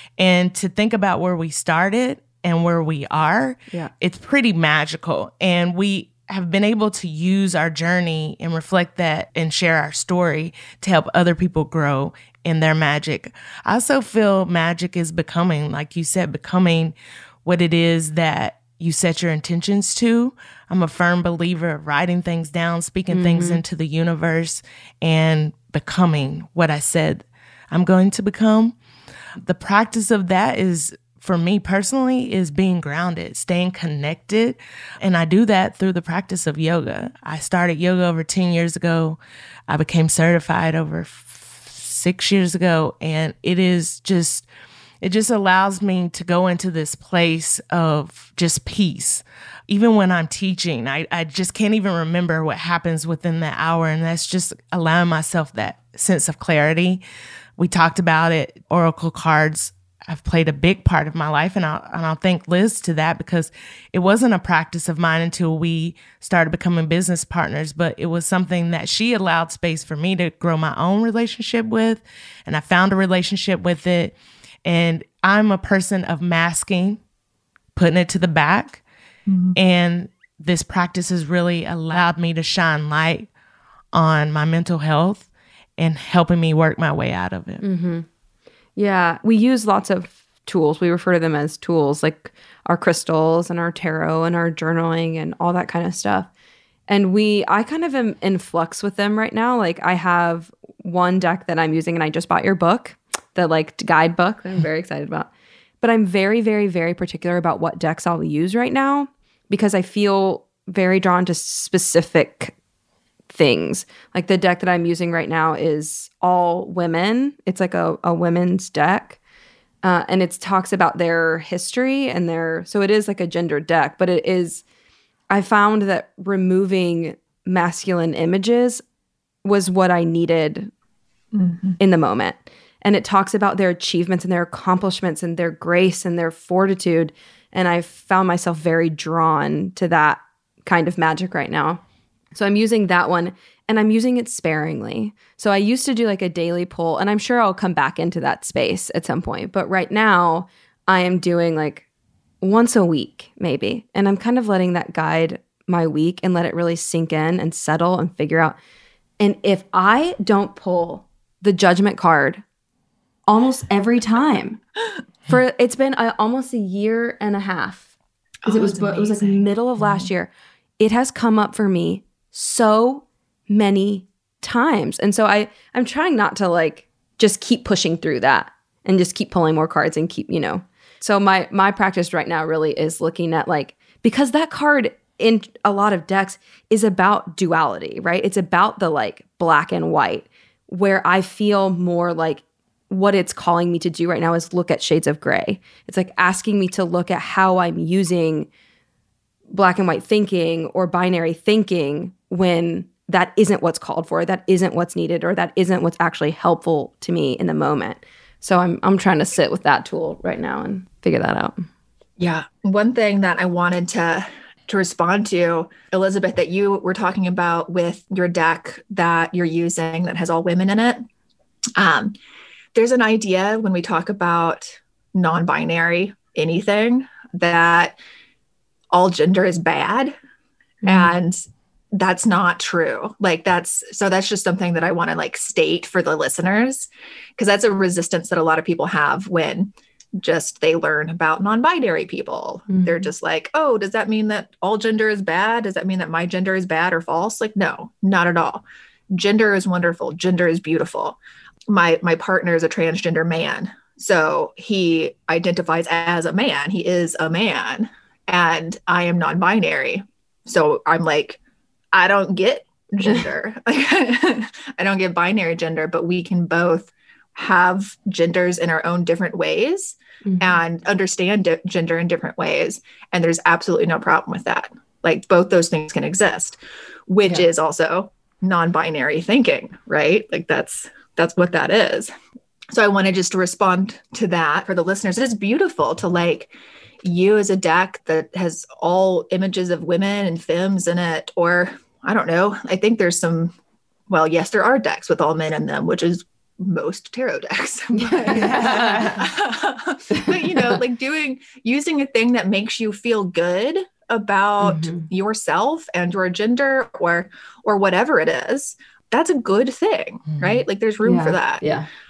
And to think about where we started and where we are, Yeah. it's pretty magical. And we have been able to use our journey and reflect that and share our story to help other people grow in their magic. I also feel magic is becoming, like you said, becoming what it is that you set your intentions to. I'm a firm believer of writing things down, speaking things mm-hmm. into the universe, and becoming what I said I'm going to become. The practice of that is for me personally is being grounded, staying connected, and I do that through the practice of yoga. I started yoga over 10 years ago. I became certified over f- 6 years ago and it is just it just allows me to go into this place of just peace. Even when I'm teaching, I, I just can't even remember what happens within that hour. And that's just allowing myself that sense of clarity. We talked about it. Oracle cards have played a big part of my life. And I'll, and I'll thank Liz to that because it wasn't a practice of mine until we started becoming business partners, but it was something that she allowed space for me to grow my own relationship with. And I found a relationship with it. And I'm a person of masking, putting it to the back. Mm-hmm. And this practice has really allowed me to shine light on my mental health and helping me work my way out of it. Mm-hmm. Yeah, we use lots of tools. We refer to them as tools, like our crystals and our tarot and our journaling and all that kind of stuff. And we, I kind of am in flux with them right now. Like I have one deck that I'm using, and I just bought your book, the like guidebook that I'm very excited about. But I'm very, very, very particular about what decks I'll use right now because I feel very drawn to specific things. Like the deck that I'm using right now is all women. It's like a, a women's deck. Uh, and it talks about their history and their, so it is like a gender deck, but it is, I found that removing masculine images was what I needed in the moment. And it talks about their achievements and their accomplishments and their grace and their fortitude. And I found myself very drawn to that kind of magic right now. So I'm using that one and I'm using it sparingly. So I used to do like a daily pull, and I'm sure I'll come back into that space at some point. But right now, I am doing like once a week, maybe. And I'm kind of letting that guide my week and let it really sink in and settle and figure out. And if I don't pull the judgment card almost every time, for it's been uh, almost a year and a half. 'Cause Oh, it was it was like middle of last year. It has come up for me so many times. And so I I'm trying not to like just keep pushing through that and just keep pulling more cards and keep, you know. So my my practice right now really is looking at like because that card in a lot of decks is about duality, right? It's about the like black and white where I feel more like what it's calling me to do right now is look at shades of gray. It's like asking me to look at how I'm using black and white thinking or binary thinking when that isn't what's called for, that isn't what's needed, or that isn't what's actually helpful to me in the moment. So I'm I'm trying to sit with that tool right now and figure that out. Yeah. One thing that I wanted to to respond to Elizabeth that you were talking about with your deck that you're using that has all women in it. Um, there's an idea when we talk about non-binary anything that all gender is bad mm-hmm. and that's not true. Like that's so that's just something that i want to like state for the listeners because that's a resistance that a lot of people have when just they learn about non-binary people. Mm-hmm. they're just like oh does that mean that all gender is bad? Does that mean that my gender is bad or false? Like no not at all. Gender is wonderful. Gender is beautiful my my partner is a transgender man. So he identifies as a man. He is a man and i am non-binary. So i'm like i don't get gender. I don't get binary gender but we can both have genders in our own different ways mm-hmm. and understand di- gender in different ways. And there's absolutely no problem with that. Like both those things can exist which yeah. is also non-binary thinking right? Like that's that's what that is so i wanted just to respond to that for the listeners it's beautiful to like you as a deck that has all images of women and femmes in it or i don't know i think there's some well yes there are decks with all men in them which is most tarot decks. but, you know, like doing using a thing that makes you feel good about mm-hmm. yourself and your gender or or whatever it is, that's a good thing, mm-hmm. right? Like there's room yeah. for that. Yeah.